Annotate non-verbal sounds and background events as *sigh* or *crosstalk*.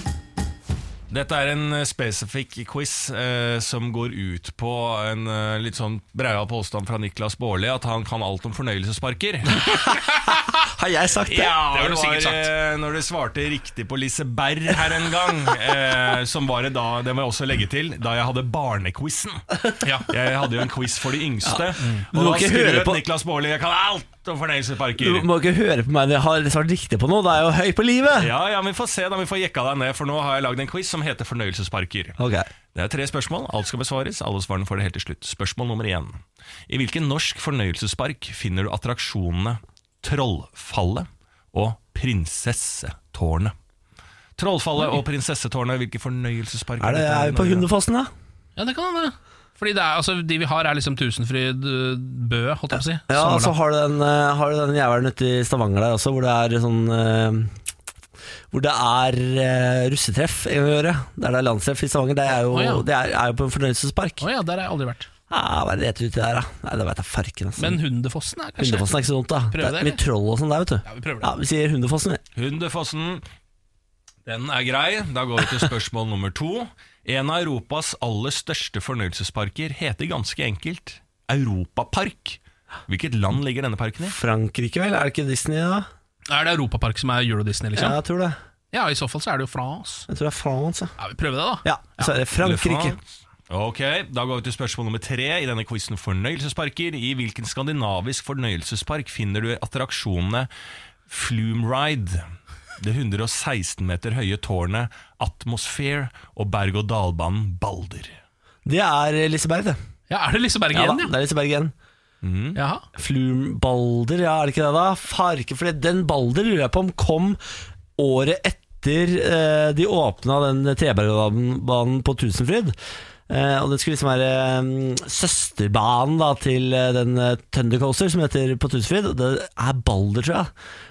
Dette er en eh, spesifikk quiz eh, som går ut på en eh, *laughs* litt sånn breia påstand fra Niklas Baarli at han kan alt om fornøyelsesparker. Har jeg sagt det? Ja, Det har du det var sikkert sagt. eh, når du svarte riktig på Liseberg her en gang. eh, som var det da, det må jeg også legge til, da jeg hadde *laughs* barnequizen. Ja. Jeg hadde jo en quiz for de yngste. Mm. Du må Og da ikke høre skrøt på- Niklas Baarli Jeg kan alt om Du fornøyelsesparker. må ikke høre på meg når jeg har svart riktig på noe. Da er jeg jo høy på livet! Ja, ja, men Vi får se, da vi får jekka deg ned, for nå har jeg lagd en quiz som heter Fornøyelsesparker. Ok Det er tre spørsmål, alt skal besvares, alle svarene får det helt til slutt. Spørsmål nummer én. I hvilken norsk fornøyelsespark finner du attraksjonene Trollfallet og Prinsessetårnet? Trollfallet og Prinsessetårnet, hvilken fornøyelsespark Er, det, dette er i vi på Norge? Hundefossen, da? ja, det kan hende. Fordi det er, altså, De vi har, er liksom Tusenfryd, eh, Bø, holdt jeg på å si. Ja, og så Sommerland. har du den, eh, har du den jævelen ute i Stavanger der også, hvor det er sånn eh, Hvor det er eh, russetreff en gang i året. Der det er landstreff i Stavanger. Det er jo, Å, ja. det er, er jo på en fornøyelsespark. Å ja, der har jeg aldri vært. Ah, hva er det det heter uti der, da? Nei, Det veit jeg farken. Altså. Men Hundefossen er kanskje Hundefossen er ikke så vondt, da. Prøv det det, er mye troll og sånn der, vet du. Ja, vi prøver det. Ja, Vi sier Hundefossen, vi. Hundefossen, den er grei. Da går vi til spørsmål nummer to. En av Europas aller største fornøyelsesparker heter ganske enkelt Europapark. Hvilket land ligger denne parken i? Frankrike, vel? Er det ikke Disney, da? Er det Europapark som er Euro-Disney, Ja, liksom? Ja. jeg tror det. i så fall så er det jo France. Jeg tror det er France. Ja, Vi prøver det, da. Ja, ja så er det Frankrike. Ok, Da går vi til spørsmål nummer tre i denne quizen fornøyelsesparker. I hvilken skandinavisk fornøyelsespark finner du attraksjonene Flumeride, det 116 meter høye tårnet Atmosphere og berg-og-dal-banen Balder? Det er Liseberg, det. Ja, Er det Liseberg Ja, da, igjen, det ja? er Liseberg igjen. Jaha. Flumbalder, ja, er det ikke det da? Farke, for den Balder lurer jeg på om kom året etter eh, de åpna den Trebergbanen på Tusenfryd. Eh, og det skulle liksom være eh, søsterbanen da til eh, den eh, Thundercoaster som heter på Tusenfryd. Og det er Balder, tror jeg.